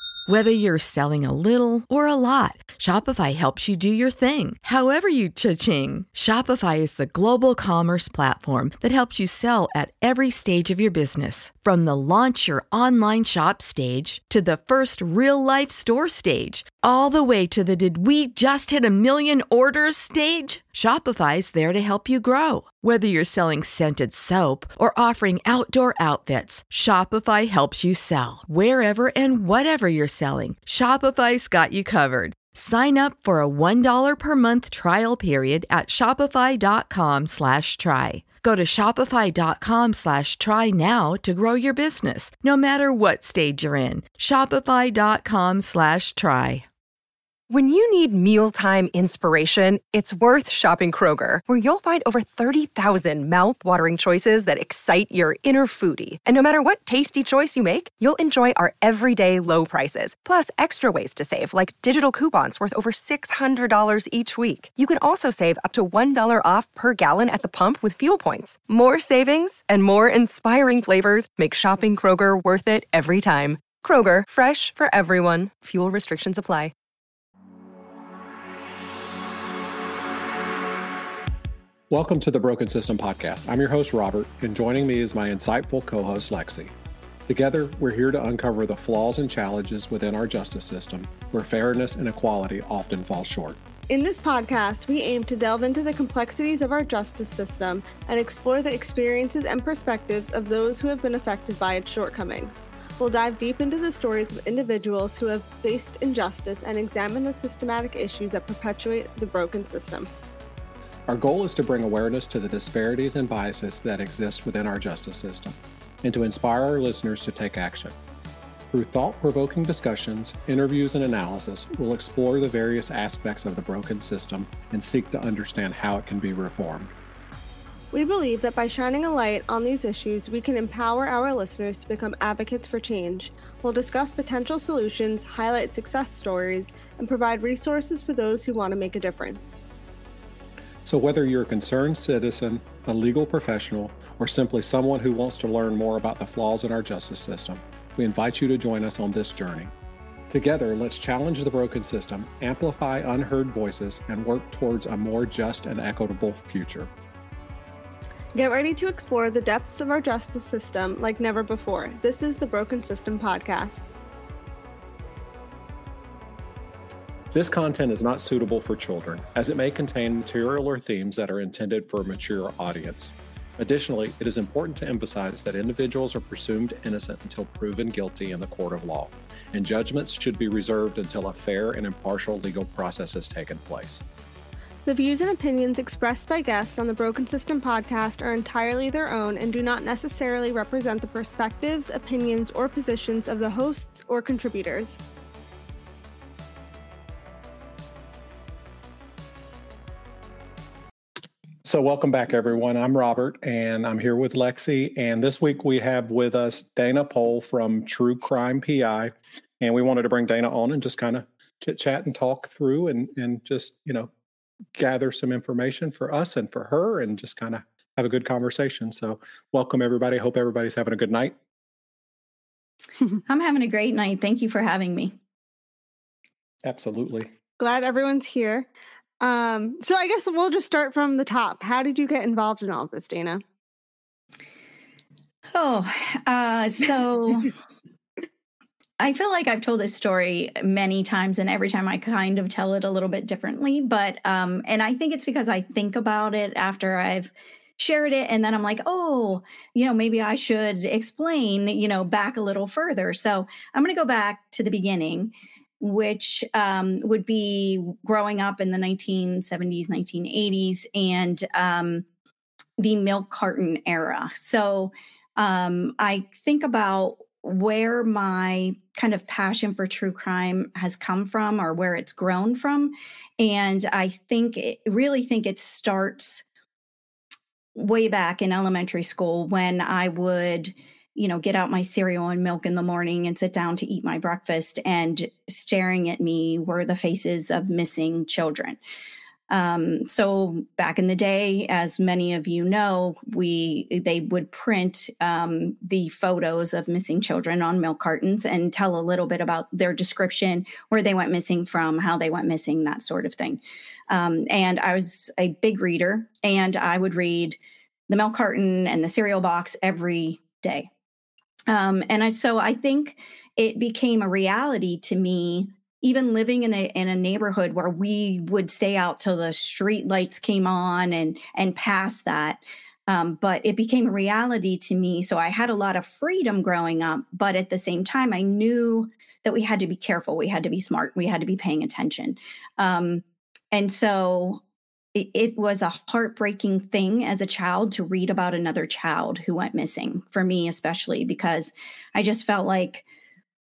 Whether you're selling a little or a lot, Shopify helps you do your thing, however you cha-ching. Shopify is the global commerce platform that helps you sell at every stage of your business. From the launch your online shop stage to the first real life store stage, all the way to the did we just hit a million orders stage? Shopify's there to help you grow. Whether you're selling scented soap or offering outdoor outfits, Shopify helps you sell. Wherever and whatever you're selling, Shopify's got you covered. Sign up for a $1 per month trial period at shopify.com slash try. Go to shopify.com slash try now to grow your business, no matter what stage you're in. Shopify.com slash try. When you need mealtime inspiration, it's worth shopping Kroger, where you'll find over 30,000 mouthwatering choices that excite your inner foodie. And no matter what tasty choice you make, you'll enjoy our everyday low prices, plus extra ways to save, like digital coupons worth over $600 each week. You can also save up to $1 off per gallon at the pump with fuel points. More savings and more inspiring flavors make shopping Kroger worth it every time. Kroger, fresh for everyone. Fuel restrictions apply. Welcome to the Broken System Podcast. I'm your host, Robert, and joining me is my insightful co host, Lexi. Together, we're here to uncover the flaws and challenges within our justice system where fairness and equality often fall short. In this podcast, we aim to delve into the complexities of our justice system and explore the experiences and perspectives of those who have been affected by its shortcomings. We'll dive deep into the stories of individuals who have faced injustice and examine the systematic issues that perpetuate the broken system. Our goal is to bring awareness to the disparities and biases that exist within our justice system and to inspire our listeners to take action. Through thought provoking discussions, interviews, and analysis, we'll explore the various aspects of the broken system and seek to understand how it can be reformed. We believe that by shining a light on these issues, we can empower our listeners to become advocates for change. We'll discuss potential solutions, highlight success stories, and provide resources for those who want to make a difference. So, whether you're a concerned citizen, a legal professional, or simply someone who wants to learn more about the flaws in our justice system, we invite you to join us on this journey. Together, let's challenge the broken system, amplify unheard voices, and work towards a more just and equitable future. Get ready to explore the depths of our justice system like never before. This is the Broken System Podcast. This content is not suitable for children, as it may contain material or themes that are intended for a mature audience. Additionally, it is important to emphasize that individuals are presumed innocent until proven guilty in the court of law, and judgments should be reserved until a fair and impartial legal process has taken place. The views and opinions expressed by guests on the Broken System podcast are entirely their own and do not necessarily represent the perspectives, opinions, or positions of the hosts or contributors. So, welcome back, everyone. I'm Robert, and I'm here with Lexi. And this week we have with us Dana Poll from True Crime PI. And we wanted to bring Dana on and just kind of chit chat and talk through and, and just, you know, gather some information for us and for her and just kind of have a good conversation. So, welcome, everybody. Hope everybody's having a good night. I'm having a great night. Thank you for having me. Absolutely. Glad everyone's here. Um, so I guess we'll just start from the top. How did you get involved in all of this, Dana? Oh, uh, so I feel like I've told this story many times, and every time I kind of tell it a little bit differently. But, um, and I think it's because I think about it after I've shared it, and then I'm like, oh, you know, maybe I should explain, you know, back a little further. So I'm going to go back to the beginning which um, would be growing up in the 1970s, 1980s, and um, the milk carton era. So um, I think about where my kind of passion for true crime has come from or where it's grown from. And I think, it, really think it starts way back in elementary school when I would you know, get out my cereal and milk in the morning and sit down to eat my breakfast. And staring at me were the faces of missing children. Um, so back in the day, as many of you know, we they would print um, the photos of missing children on milk cartons and tell a little bit about their description, where they went missing from, how they went missing, that sort of thing. Um, and I was a big reader, and I would read the milk carton and the cereal box every day. Um, and I, so I think it became a reality to me, even living in a in a neighborhood where we would stay out till the street lights came on and and past that. Um, but it became a reality to me. So I had a lot of freedom growing up, but at the same time, I knew that we had to be careful. We had to be smart. We had to be paying attention. Um, and so it, it was a heartbreaking thing as a child to read about another child who went missing for me especially because i just felt like